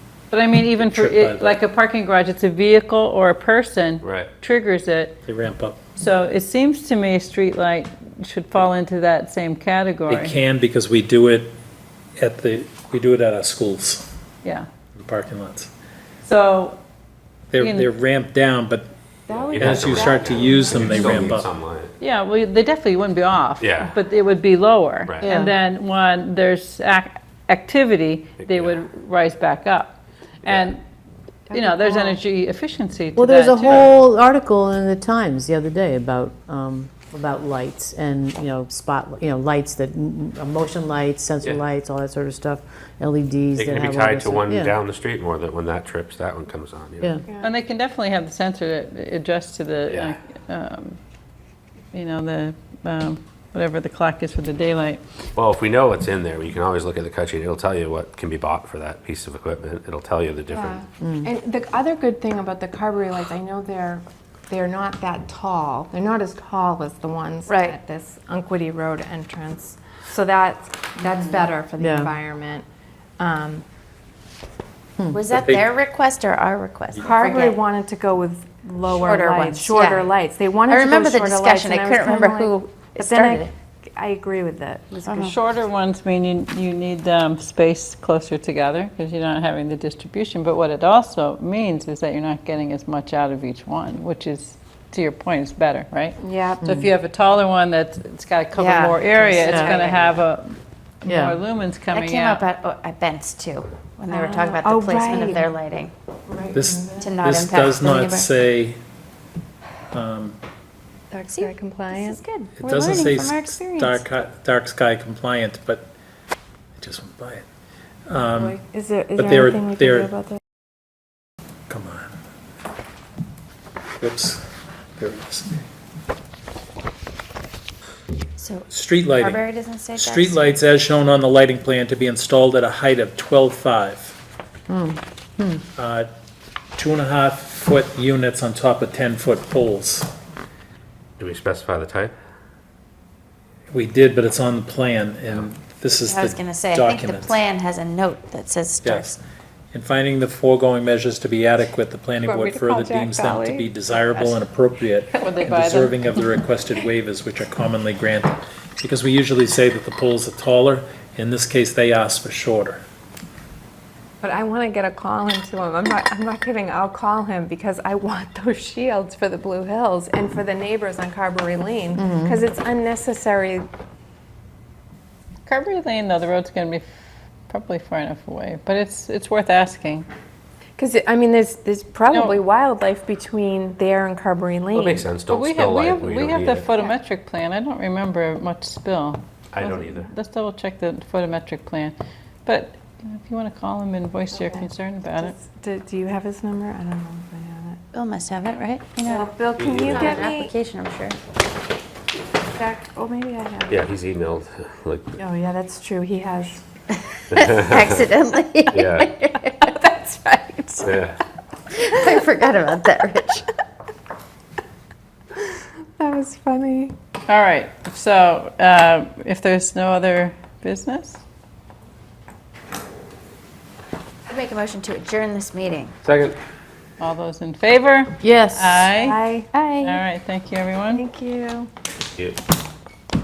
But I mean, even for, Trip by it- the- like a parking garage, it's a vehicle or a person. Right. Triggers it. they ramp up. So it seems to me a streetlight should fall into that same category. It can because we do it at the, we do it at our schools, Yeah. the parking lots. So, They're, In- they're ramped down, but You'd have as to you ramp start to use them, they Still ramp need up. some uh, light. yeah, well, they definitely wouldn't be off. Yeah. But it would be lower. Right. And Yeah. then when there's ac- activity, they Yeah. would rise back up. And, you know, there's energy efficiency to Well, there's that, a too. whole article in the Times the other day about, um, about lights and, you know, spot, you know, lights that, m- m- motion lights, sensor Yeah. lights, all that sort of stuff, LEDs They that can be have all tied this to stuff. one Yeah, down the street more that when that trips, that one comes on. you know? Yeah, And they can definitely have the sensor adjust to the, uh, um, you know, the, um, whatever the clock is for the daylight. Well, if we know what's in there, you can always look at the cut sheet. It'll tell you what can be bought for that piece of equipment. It'll tell you the different. And the other good thing about the carberry lights, I know they're, they're not that tall. They're not as tall as the ones Right. at this Unquity Road entrance. So that's, that's better for the Yeah. environment. Um, Was that they- their request or our request? I Carberry forget. wanted to go with lower Shorter lights, ones, shorter yeah. lights. They wanted I to go remember shorter the lights. discussion. and I was couldn't kinda remember like- who But then started I, it. I agree with that. It was The Uh-huh. good. shorter ones mean you, you need um, space closer together because you're not having the distribution. But what it also means is that you're not getting as much out of each one, which is, to your point, is better, right? Yeah. So if you have a taller one that's, it's got to cover Yeah. more area, it's Yeah. going to have a, more Yeah. lumens That coming came up out. at, oh, at Bent's too, when they were talking about Ah, the oh, placement of right. their lighting This, to not this impact. does the not neighbor- say, um, Dark See, sky compliant. This is good. it We're doesn't say learning from our s- experience. dark, hi- dark sky compliant, but I just went by it. Um, Is there, is But there they're- anything we can they're- do about that? Come on. Oops, there it is. So Street lighting. Carberry doesn't say dark. Street lights, as shown on the lighting plan to be installed at a height of 12.5. Hmm. Uh, Two and a half foot units on top of 10-foot poles. Do we specify the type? We did, but it's on the plan, and this is the I was document. gonna say, I think the plan has a note that says dark. Yes. In finding the foregoing measures to be adequate, the planning Want me board to further call Jack deems them to Valley? be desirable and appropriate Would they and buy them? deserving of the requested waivers which are commonly granted. Because we usually say that the poles are taller, in this case, they asked for shorter. But I want to get a call into him. I'm not, I'm not kidding. I'll call him because I want those shields for the Blue Hills and for the neighbors on Carberry Lane Mm-hmm. because it's unnecessary. Carberry Lane, though, the road's going to be probably far enough away, but it's, it's worth asking. Because I mean, there's there's probably wildlife between there and Carberry Lane. It makes sense. But Don't we have, spill we light. have, when you we don't have need the it. photometric plan, I don't remember much spill. I don't either. Let's double check the photometric plan, but you know, if you want to call him and voice your concern about it. Does- Do, do you have his number? I don't know if I have it. Bill must have it, right? You know, Well, Bill, can you it's on an get me application, I'm sure. back? Oh, maybe I have. Yeah, he's emailed. Like, Oh, yeah, that's true. He has. Accidentally. yeah, That's right. yeah. I forgot about that, Rich. That was funny. All right, so uh, if there's no other business, I make a motion to adjourn this meeting. Second. all those in favor? yes. Aye. Hi. All Hi. right, thank you, everyone. Thank you. Yeah.